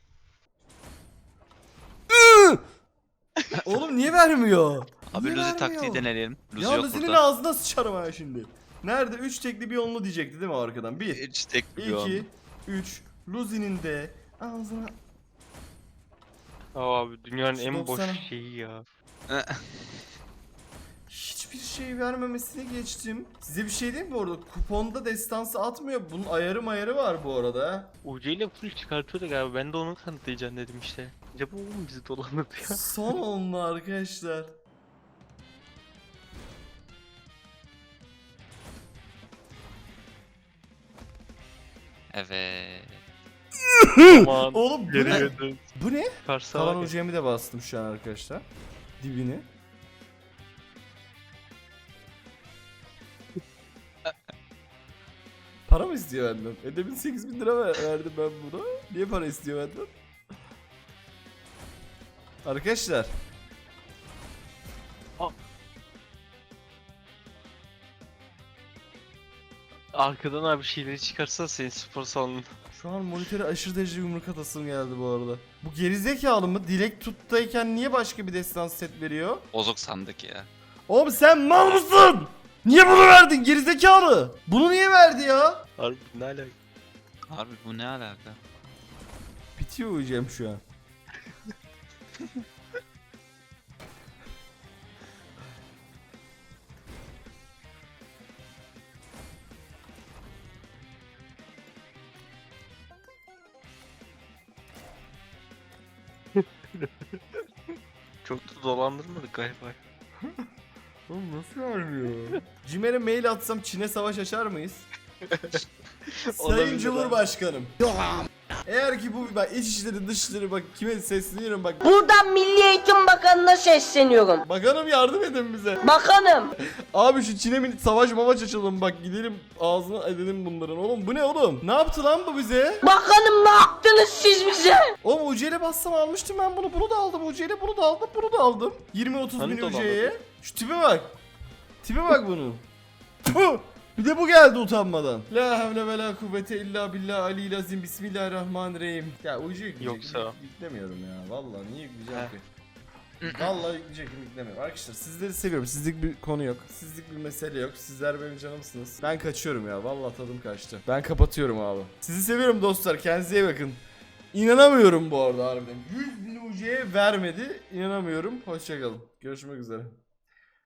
Oğlum niye vermiyor? Abi Niye Luzi vermiyor? taktiği deneyelim. Luzi Ya yok Luzi'nin burada. ağzına sıçarım ha şimdi. Nerede? 3 tekli bir onlu diyecekti değil mi arkadan? 1, Hiç tek bir 2, 3. Luzi'nin de ağzına... Aa abi dünyanın en boş 90'a. şeyi ya. Hiçbir şey vermemesini geçtim. Size bir şey diyeyim mi bu arada? Kuponda destansı atmıyor. Bunun ayarı mayarı var bu arada. ha. UC ile full çıkartıyordu galiba. Ben de onu kanıtlayacağım dedim işte. Acaba o mu bizi dolandırdı ya? Son onlu arkadaşlar. Evet. Aman. Oğlum bu ne? Bu ne? Karsa Kalan ya. ucemi de bastım şu an arkadaşlar. Dibini. Para mı istiyor benden? E demin 8000 lira ver- verdim ben buna. Niye para istiyor benden? Arkadaşlar. Arkadan abi şeyleri çıkarsa senin spor salonunda. Şu an monitöre aşırı derece yumruk atasım geldi bu arada. Bu gerizekalı mı? Dilek tuttayken niye başka bir destans set veriyor? Bozuk sandık ya. Oğlum sen mal mısın? Niye bunu verdin gerizekalı? Bunu niye verdi ya? Harbi ne alaka? Abi bu ne alaka? Bitiyor uyuyacağım şu an. Çok da dolandırmadık galiba. Oğlum nasıl vermiyor? Cimer'e mail atsam Çin'e savaş açar mıyız? Sayın Olabilir Cumhurbaşkanım. Eğer ki bu bak iç işleri dış işleri bak kime sesleniyorum bak. Buradan Milli Eğitim Bakanı'na sesleniyorum. Bakanım yardım edin bize. Bakanım. Abi şu Çin'e mi savaş mavaş açalım bak gidelim ağzına edelim bunların. Oğlum bu ne oğlum? Ne yaptı lan bu bize? Bakanım ne yaptınız siz bize? Oğlum UC'yle bassam almıştım ben bunu. Bunu da aldım. UC'yle bunu da aldım. Bunu da aldım. 20-30 Hani bin dolandırdın? UC'ye. Şu tipe bak. Tipe bak bunun. Tüh! Bir de bu geldi utanmadan. La havle ve la kuvvete illa billah ali lazim bismillahirrahmanirrahim. Ya UC yükleyecek. Yoksa- Yüklemiyorum ya. Vallahi niye yükleyeceğim ki? Vallahi yükleyecektim yüklemiyorum. Arkadaşlar sizleri seviyorum. Sizlik bir konu yok. Sizlik bir mesele yok. Sizler benim canımsınız. Ben kaçıyorum ya. Vallahi tadım kaçtı. Ben kapatıyorum abi. Sizi seviyorum dostlar. Kendinize iyi bakın. İnanamıyorum bu arada harbiden. 100 bin UC'ye vermedi. İnanamıyorum. Hoşçakalın. Görüşmek üzere.